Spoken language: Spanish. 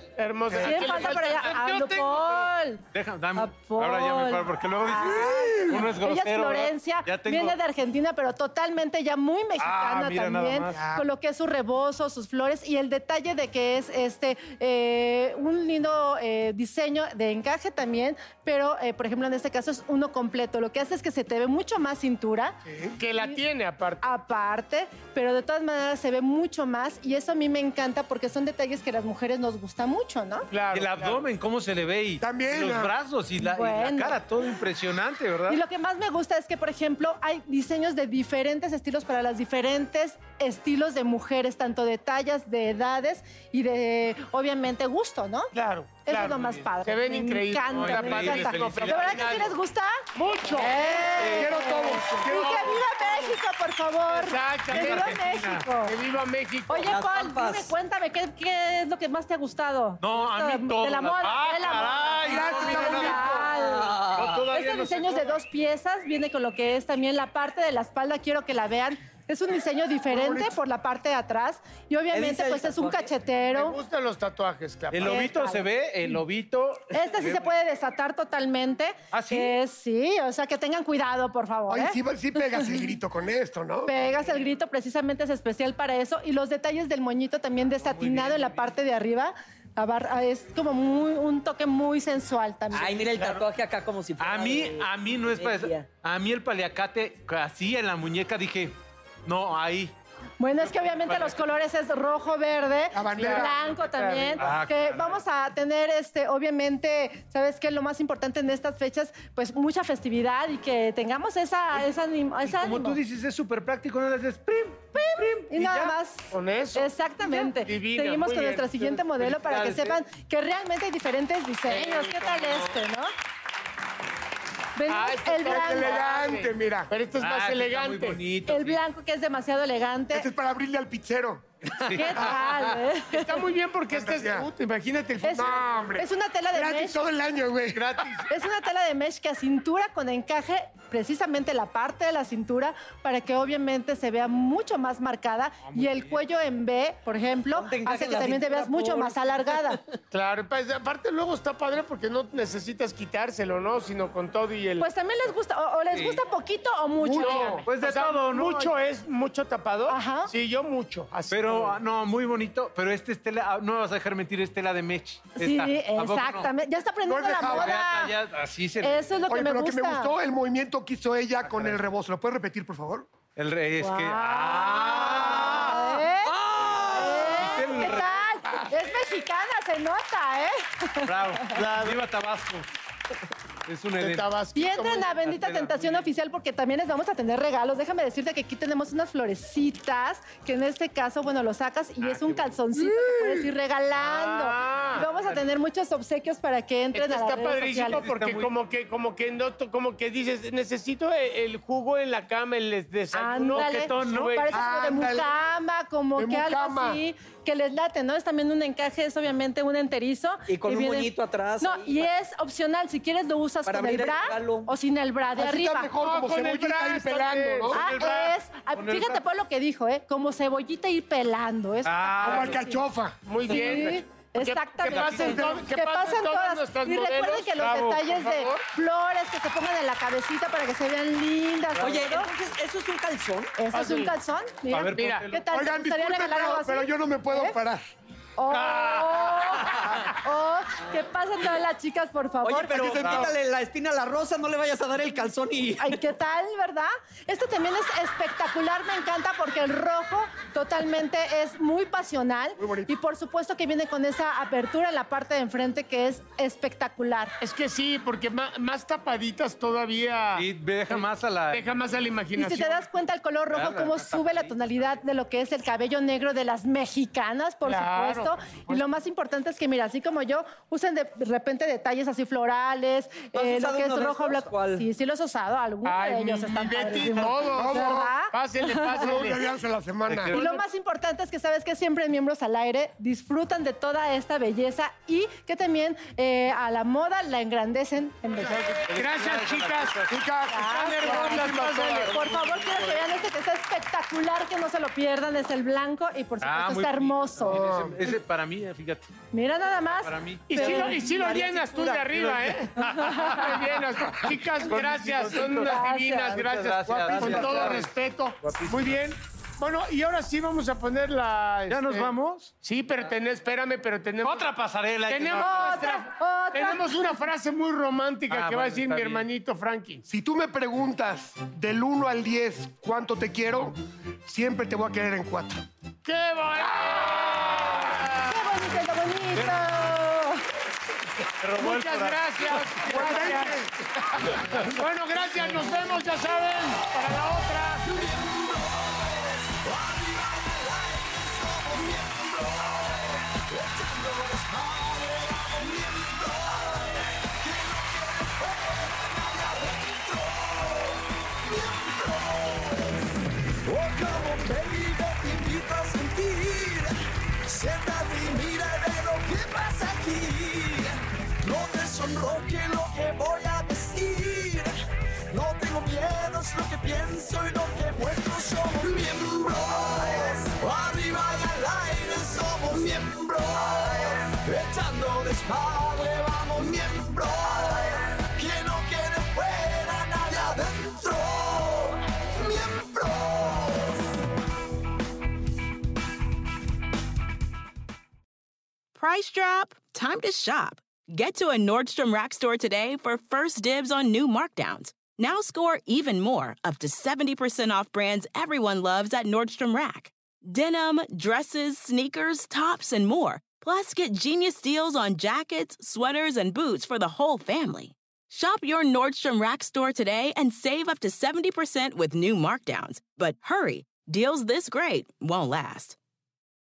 Hermosa. ¿Quién falta por allá? Hablo, Paul. Deja, dame. Ahora ya me paro porque luego dice, uno es Ella grosero. es ¿verdad? Florencia, Ya tengo- viene de Argentina, pero totalmente ya muy mexicana Ah, mira nada también, más. con lo que es su rebozo, sus flores y el detalle de que es este eh, un lindo eh, diseño de encaje también, pero eh, por ejemplo en este caso es uno completo. Lo que hace es que se te ve mucho más cintura. Que la tiene aparte. Aparte, pero de todas maneras se ve mucho más y eso a mí me encanta porque son detalles que las mujeres nos gusta mucho, ¿no? el abdomen, cómo se le ve y, y los ah. brazos y la, y la Bueno. cara, todo impresionante, ¿verdad? Y lo que más me gusta es que, por ejemplo, hay diseños de diferentes estilos para las diferentes estilos de mujeres, tanto de tallas, de edades y de, obviamente, gusto, ¿no? Claro. Eso es lo más padre. Se ven me increíbles. Encanta, Oiga, me padre, encanta. felicidades. Eh, ¿De verdad que sí les gusta? Mucho. Quiero todos, Y que quiero todos. viva México, por favor. Que Exactamente. viva Argentina. México. Que viva México. Oye, Las Paul, pampas. dime, cuéntame, ¿qué, qué es lo que más te ha gustado? No, a Esto mí de- todo. De la moda, Ah, de la caray, moda. no, mira nada. Total. No, todavía Este no sé diseño es de dos piezas, viene con lo que es también la parte de la espalda, quiero que la vean. Es un diseño diferente por la parte de atrás y obviamente dice el pues es un tatuaje? Me cachetero. gustan los tatuajes, claro. Eh, El lobito se ve, el lobito. Este sí se puede desatar totalmente. ¿Ah, sí? Eh, sí, o sea que tengan cuidado, por favor. Oye, ¿eh? sí, sí pegas el grito con esto, ¿no? Pegas el grito, precisamente es especial para eso. Y los detalles del moñito Ah, también desatinado en la parte de arriba. abar- ah, Es como muy, un toque muy sensual también. Ay, mira el tatuaje acá como si fuera A mí, eh, ah, de- a mí no es para eso. media. A mí el paliacate, así en la muñeca, dije, no, ahí. Bueno, es que obviamente los colores es rojo, verde, bandera. blanco también. Ah, que vamos a tener, este, obviamente, ¿sabes qué? Lo más importante en estas fechas, pues mucha festividad y que tengamos esa, esa, anim- esa Como ánimo. tú dices, es súper práctico, no le haces prim, prim, Y nada ya. más. Con eso. Exactamente. Divina, Seguimos muy con bien. nuestra siguiente modelo para que sepan ¿eh? Felicidades, que realmente hay diferentes diseños. ¿Qué tal este, no? Venimos Ah, este el está blanco. elegante, mira. Pero este es Ah, más este está elegante. muy El blanco que es demasiado elegante. Este es para abrirle al pizzero. ¿Qué tal? eh? Está muy bien porque este es. Puta, imagínate el Es, No, hombre. es una tela de Gratis mesh. todo el año, güey. Gratis. Es una tela de mesh que a cintura con encaje, precisamente la parte de la cintura, para que obviamente se vea mucho más marcada. y el cuello en B, por ejemplo, hace en que la también te cintura, veas mucho por- más alargada. Claro, pues, aparte luego está padre porque no necesitas quitárselo, ¿no? Sino con todo y el. Pues también les gusta, o, o les Sí. gusta poquito o mucho. díganme. Pues de todo, ¿no? Mucho es mucho tapado. Ajá. Sí, yo mucho. Así Pero, ah, no, muy bonito. Pero este es tela, ah, no me vas a dejar mentir, es tela de mech. Sí, Esta, ¿a poco no? exactamente. Ya está aprendiendo la Vea, moda. talla, así se Eso es lo que Oye, me pero gusta. Ah, que me gustó el movimiento que hizo ella con el rebozo. ¿Lo puedes repetir, por favor? El rey es que. ¡Ah! ¿Eh? ¿Eh? ¿Qué tal? Es mexicana, se nota, ¿eh? Bravo. Viva Tabasco. Es un Edén. Y entren a Bendita Tentación Oficial porque también les vamos a tener regalos. Déjame decirte que aquí tenemos unas florecitas, que en este caso, bueno, lo sacas y es un calzoncito que puedes ir regalando. Ah. Y vamos a tener muchos obsequios para que entren Este a las está redes padrísimo sociales. porque como que como que no to- como que dices necesito e- el, jugo en la cama el desayuno Ándale, Coquetón, ¿no? parece como de Ándale. mucama, como De que algo mucama. así, que les late, ¿no? Es también un encaje, es obviamente un enterizo. Y con que un moñito atrás No, ahí, y es opcional, si quieres lo usas Para con el abrir el bra o sin el bra de Así arriba. está mejor, como con el cebollita bra, ir está pelando, bien. ¿no? Con el bra, Ah, es, ah, con el fíjate bra. Ah, Ah, por lo que dijo, ¿eh? Como cebollita ir pelando. Es Ah, como alcachofa. Muy Sí. bien. Exactamente. Que pasen to- que pasen todas nuestras Y recuerden modelos. que los Bravo, detalles por de favor. flores, que se pongan en la cabecita para que se vean lindas. Oye, ¿no? entonces, ¿eso es un calzón? ¿Eso es un calzón? Mira, mira, ¿qué tal? Oigan, ¿Te gustaría disculpen, regalar algo pero, así? pero yo no me puedo ¿Eh? parar. Oh, oh, ¿Qué pasan todas las chicas, por favor? Oye, pero quítale la espina a la rosa, no le vayas a dar el calzón y... Ay, ¿qué tal, verdad? Este también es espectacular, me encanta porque el rojo totalmente es muy pasional. Y por supuesto que viene con esa apertura en la parte de enfrente que es espectacular. Es que sí, porque ma- más, tapaditas todavía. Y deja más a la. Deja más a la Y imaginación. si te das cuenta el color rojo, Claro, cómo está sube la tonalidad de lo que es el cabello negro de las mexicanas, por Claro, supuesto. por Y lo más importante es que, mira, así como yo, usen de repente detalles así florales, ¿Tú has eh, lo usado que es uno de rojo, estos? blanco. Sí, sí los he usado, algunos de Ay, mi, ellos están mi Betty, padrísimos. todo. ¿Verdad? Pásenle, No voy pásenle. a olvidarse la semana. Y lo más importante es que sabes que siempre en Miembros al Aire disfrutan de toda esta belleza y que también eh, a la moda la engrandecen en belleza. Gracias, chicas. Chicas, están Gracias. hermosas todas. Por favor, quiero que vean este que está espectacular, que no se lo pierdan, es el blanco y por supuesto está hermoso. Ese, ese para mí, eh, fíjate. Mira nada más. Para mí. Y si, lo, y sí lo Varias llenas tú de cinturas. arriba, ¿eh? Muy bien, hasta- Chicas, Con- gracias. con- Son unas Gracias. divinas, Muchas gracias. gracias, guapas, Con gracias. todo Gracias. respeto. Guapísimas. Muy bien. Bueno, y ahora sí vamos a poner la. ¿Ya nos este, vamos? Sí, pero ten- espérame, pero tenemos. Otra pasarela. hay que Tenemos, no- nuestra- otra. tenemos una frase muy romántica Ah, que va a bueno, decir está mi bien. hermanito Frankie. Si tú me preguntas del 1 al 10 cuánto te quiero, siempre te voy a querer en 4. ¡Qué bonito! ¡Qué bonito, qué bonito! Te robó el Muchas corazón. gracias. Gracias. bueno, gracias. Nos vemos, ya saben, para la otra. Oh, como baby, te invito a sentir. Siéntate y mira y ve lo que pasa aquí. No te sonroje lo que voy a decir. No tengo miedo, es lo que pienso y lo que muestro. Somos miembros. Arriba y al aire somos miembros. Echando desmadre, vamos miembros. Que no quede fuera nadie adentro. Miembros. Price drop? Time to shop. Get to a Nordstrom Rack store today for first dibs on new markdowns. Now score even more, up to 70% off brands everyone loves at Nordstrom Rack. Denim, dresses, sneakers, tops, and more. Plus, get genius deals on jackets, sweaters, and boots for the whole family. Shop your Nordstrom Rack store today and save up to 70% with new markdowns. But hurry, deals this great won't last.